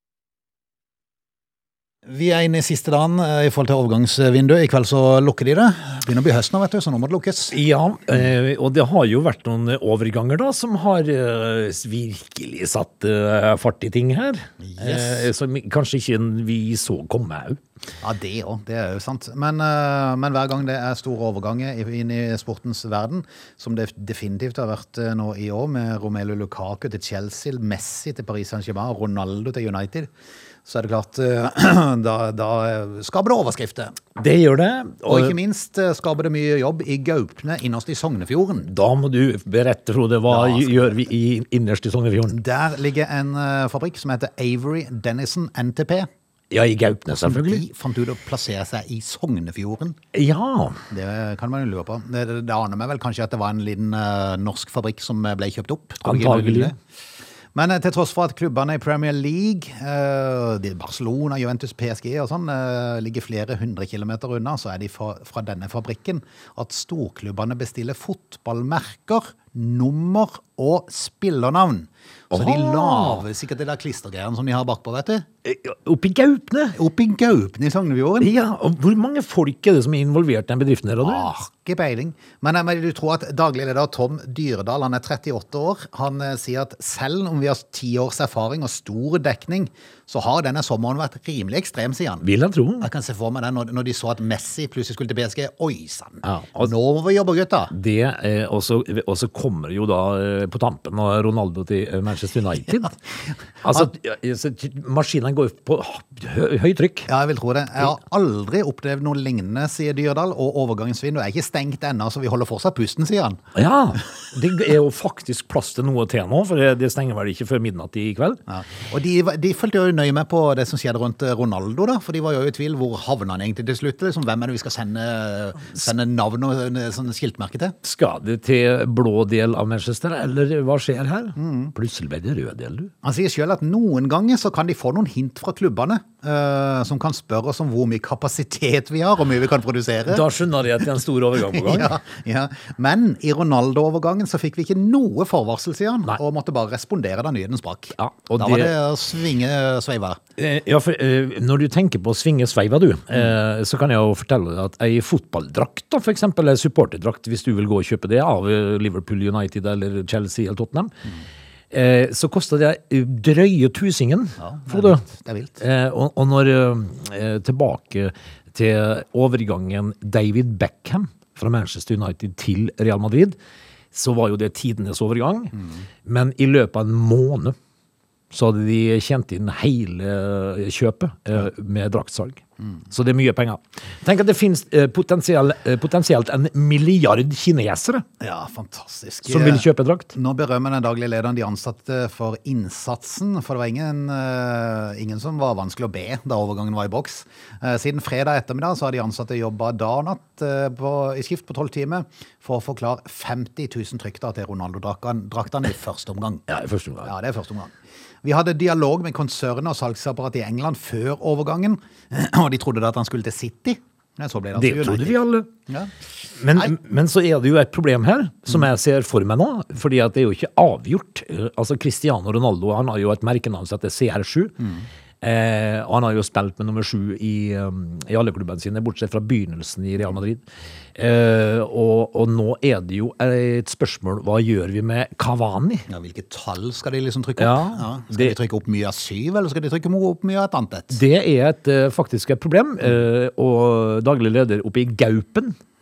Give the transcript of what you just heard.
Vi er inne i siste dagen eh, i forhold til overgangsvinduet. I kveld så lukker de det. Begynner å bli høst nå, vet du, så nå må det lukkes. ja, eh, og det har jo vært noen overganger da, som har eh, virkelig satt eh, fart i ting her. Yes. Eh, som kanskje ikke vi så komme òg. Ja, det òg. Det er jo sant. Men, eh, men hver gang det er store overganger i- inn i sportens verden, som det definitivt har vært eh, nå i år, med Romelu Lukaku til Chelsea, Messi til Paris Saint-Germain, Ronaldo til United, så er det klart eh, Da, da skaper det overskrifter. Det gjør det. Og ikke minst eh, skaper det mye jobb i Gaupne innerst i Sognefjorden. da må du berette, Frode, hva Ja, skal- gjør vi i innerst i Sognefjorden? Der ligger en eh, fabrikk som heter Avery Dennison NTP. Ja, i Gaupne, selvfølgelig. De fant ut å plassere seg i Sognefjorden. Ja. Det kan man jo lure på. Det, det, det aner meg vel kanskje at det var en liten eh, norsk fabrikk som eh, ble kjøpt opp. Tror du ikke det er Antagelig. mulig? Men eh, til tross for at klubbene i Premier League, eh, de- Barcelona, Juventus, PSG og sånn, eh, ligger flere hundre kilometer unna, så er de fra, fra denne fabrikken at storklubbene bestiller fotballmerker, nummer og spillernavn. Så de Åh! lager sikkert det der klistergreiene som de har bakpå, vet du. Eh, Oppe i Gaupne. Oppe i Gaupne i Sognefjorden. Ja, og Hvor mange folk er det som er involvert i den bedriften? her, Odd? Har ikke peiling. Men, eh, men du tror at daglig leder Tom Dyredal, han er 38 år, han eh, sier at selv om vi har ti års erfaring og stor dekning, så har denne sommeren vært rimelig ekstrem, sier han. Vil jeg tro. Jeg kan se for meg det når, når de så at Messi plutselig skulle til PSG. Oi sann! Ja, og- Nå må vi jobbe, gutta! Det, eh, og så og så kommer jo da eh, på tampen og Ronaldo til eh, Manchester United. Altså, ja, så t- maskinene går på hø- høyt trykk. Ja, jeg vil tro det. Jeg har aldri opplevd noe lignende, sier Dyredal. Og overgangsvinduet er ikke stengt ennå, så vi holder fortsatt pusten, sier han. Ja, det er jo faktisk plass til noe til nå, for det stenger vel ikke før midnatt i kveld. Ja. Og de, var- de fulgte jo nøye med på det som skjedde rundt eh, Ronaldo, da. For de var jo i tvil. Hvor havna han egentlig til slutt? Liksom, hvem er det vi skal sende, sende navn og eh, sånne skiltmerke til? Skal det til blå del av Manchester, eller hva skjer her? Plutselig ble det rød del, du. Han sier sjøl at noen ganger så kan de få noen hint fra klubbene, eh, som kan spørre oss om hvor mye kapasitet vi har, og hvor mye vi kan produsere. Da skjønner de at det er en stor overgang på gang. Ja, ja. Men i Ronaldo-overgangen så fikk vi ikke noe forvarsel, sier han, Nei. og måtte bare respondere da nyheten sprakk. Ja, og da det- var det å svinge sveiver. Eh, Ja, for eh, når du tenker på svingesveiva, du, eh, så kan jeg jo fortelle deg at ei fotballdrakt, da, for eksempel, ei supporterdrakt, hvis du vil gå og kjøpe det av eh, Liverpool United eller Chelsea eller Tottenham, Mm. eh, så koster det eh, drøye tusingen, Frode. vilt. Det er vilt. Eh, og, og når eh, eh, tilbake til overgangen David Beckham fra Manchester United til Real Madrid, så var jo det tidenes overgang. Men i løpet av en måned så hadde de tjent inn hele kjøpet eh, med draktsalg. Så det er mye penger. Tenk at det finnes eh, potensiell, eh, potensielt en milliard kinesere Ja, fantastisk. som vil kjøpe drakt. Nå berømmer den daglige lederen de ansatte for innsatsen, for det var ingen, eh, ingen som var vanskelig å be da overgangen var i boks. Eh, siden fredag ettermiddag så har de ansatte jobba dag og natt eh, på, i skift på tolv timer for å forklare 50 000 trykk da til Ronaldo-draktene i første omgang. Ja, i første omgang. Ja, det er første omgang. Vi hadde dialog med konsernet og salgsapparatet i England før overgangen, og de trodde da at han skulle til City. Men så ble det, Det altså trodde United. vi alle. Ja. Men, men så er det jo et problem her, som jeg ser for meg nå. fordi at det er jo ikke avgjort. Eh, Altså Cristiano Ronaldo han har jo et merkenavn som heter CR7. Eh, og han har jo spilt med nummer sju i, um, i alle klubbene sine, bortsett fra begynnelsen i Real Madrid. Eh, og, og nå er det jo et spørsmål hva gjør vi med Kavani? Ja, Hvilke tall skal de liksom trykke opp? Ja, Ja, skal det- de trykke opp mye av syv, eller skal de trykke mo- opp mye av et annet? et? Det er et, eh, faktisk et problem. eh, og daglig leder oppe i Gaupen,